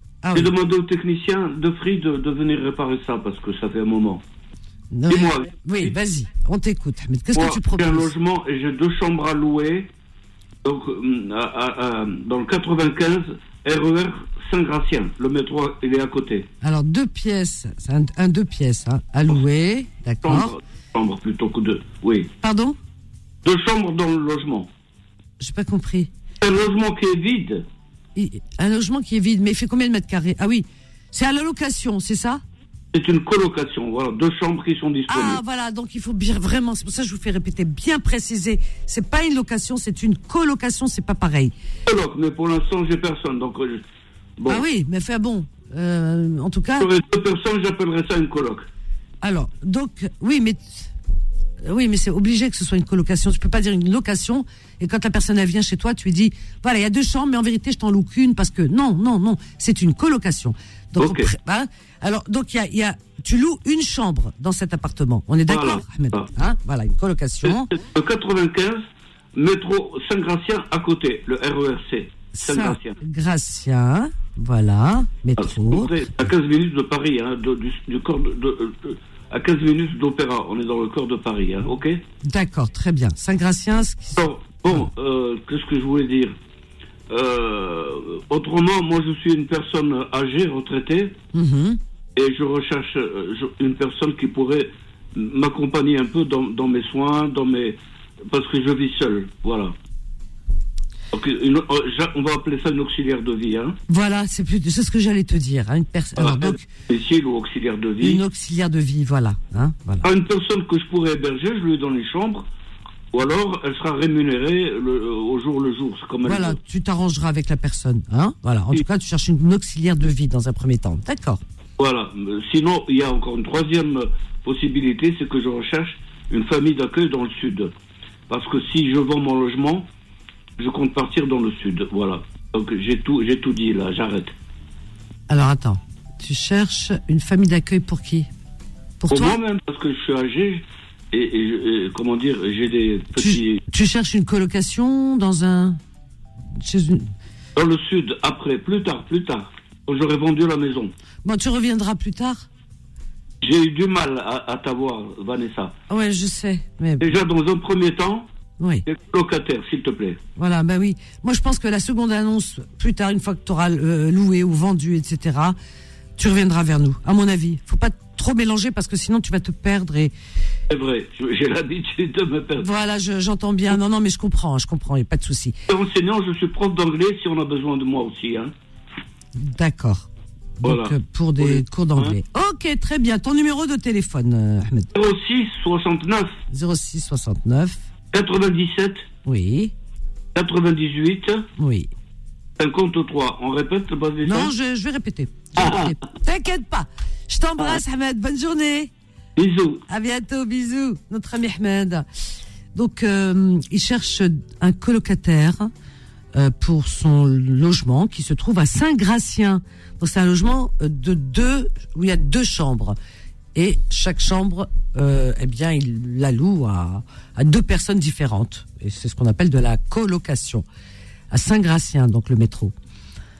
Ah J'ai demandé au technicien de Free de, de venir réparer ça parce que ça fait un moment. Non, Dis-moi. Oui, vas-y, on t'écoute. Ahmed. qu'est-ce Moi, que tu j'ai un proposes logement et j'ai deux chambres à louer. Donc, hum, à- à- à- dans le 95, RER Saint-Gratien. Le métro, il est à côté. Alors, deux pièces, c'est un, un deux pièces hein, à louer, d'accord Chambre, chambre plutôt que deux. Oui. Pardon Deux chambres dans le logement. J'ai pas compris. Un logement qui est vide. Il- Un logement qui est vide, mais il fait combien de mètres carrés Ah oui, c'est à la location, c'est ça C'est une colocation. Voilà, deux chambres qui sont disponibles. Ah voilà, donc il faut bien vraiment, c'est pour ça que je vous fais répéter, bien préciser. C'est pas une location, c'est une colocation, c'est pas pareil. Coloc, mais pour l'instant, j'ai personne. Donc, euh, je- bon. Ah oui, mais fait bon. euh, en tout cas, J'aurais deux personnes, j'appellerais ça une coloc. alors donc oui, mais euh, oui, mais c'est obligé que ce soit une colocation. Tu peux pas dire une location. Et quand la personne elle vient chez toi, tu lui dis voilà, il y a deux chambres, mais en vérité, je t'en loue qu'une parce que non, non, non, c'est une colocation. Donc Ok. on pré- hein, alors donc il y a, il y a- tu loues une chambre dans cet appartement. On est d'accord, Voilà. Ah. Ahmed Hein Voilà, une colocation. Le 95, métro Saint-Gratien à côté, le RERC. Saint-Gratien. Gracia, Ah, voilà, métro. À 15 minutes de Paris, hein, de- du, du corps de, de- de- à 15 minutes d'Opéra. On est dans le cœur de Paris, hein, ok D'accord, très bien. Saint-Gratien, ce qui- Bon, bon, euh, qu'est-ce que je voulais dire Euh, Autrement, moi je suis une personne âgée, retraitée, Mhm. et je recherche euh, je- une personne qui pourrait m'accompagner un peu dans, dans mes soins, dans mes parce que je vis seul, voilà. Donc, une- euh, j'a- on va appeler ça une auxiliaire de vie, hein Voilà, c'est plus, c'est ce que j'allais te dire. hein, une personne, alors, bah, donc, Spécial ou auxiliaire de vie. une auxiliaire de vie, voilà. hein, voilà. À une personne que je pourrais héberger, je lui donne les chambres, ou alors elle sera rémunérée le- euh, au jour le jour, c'est comme elle Voilà, veut. tu t'arrangeras avec la personne, hein Voilà. En tout cas, tu cherches une auxiliaire de vie dans un premier temps. D'accord. Voilà. Euh, Sinon, il y a encore une troisième possibilité, c'est que je recherche une famille d'accueil dans le sud. Parce que si je vends mon logement, je compte partir dans le sud. Voilà. Donc j'ai tout, j'ai tout dit là, j'arrête. Alors attends, tu cherches une famille d'accueil pour qui Pour toi moi-même, parce que je suis âgé et, et je- et comment dire, j'ai des petits. Tu cherches une colocation dans un chez une Dans le sud, après, plus tard, plus tard, quand j'aurai vendu la maison. Bon, tu reviendras plus tard. J'ai eu du mal à, à t'avoir, Vanessa. Ah Ouais, je sais. Déjà, dans un premier temps, oui. locataire, s'il te plaît. Voilà, bah oui. Moi, je pense que la seconde annonce, plus tard, une fois que tu auras loué ou vendu, etc., tu reviendras vers nous, à mon avis. Faut pas trop mélanger parce que sinon tu vas te perdre et C'est vrai, je- j'ai l'habitude de me perdre. voilà, je- j'entends bien. Non, non, mais je comprends, je comprends, il n'y a pas de souci. Je suis enseignant, je suis prof d'anglais si on a besoin de moi aussi. Hein. D'accord. Voilà. Donc, euh, pour des Oui. Hein cours d'anglais. Ok, très bien. Ton numéro de téléphone, euh, Ahmed 06 69 06 69 97 Oui. 98 Oui. 53. On répète le bas des Non, temps Ah, je, je vais répéter. Je vais répéter. T'inquiète pas. Je t'embrasse, Ahmed. Bonne journée. Bisous. À bientôt, bisous. Notre ami Ahmed. Donc, euh, il cherche un colocataire euh, pour son logement qui se trouve à Saint-Gratien. Donc, c'est un logement euh, de deux, où il y a deux chambres. Et chaque chambre, euh, eh bien, il la loue à, à deux personnes différentes. Et c'est ce qu'on appelle de la colocation. À Saint-Gratien, donc le métro.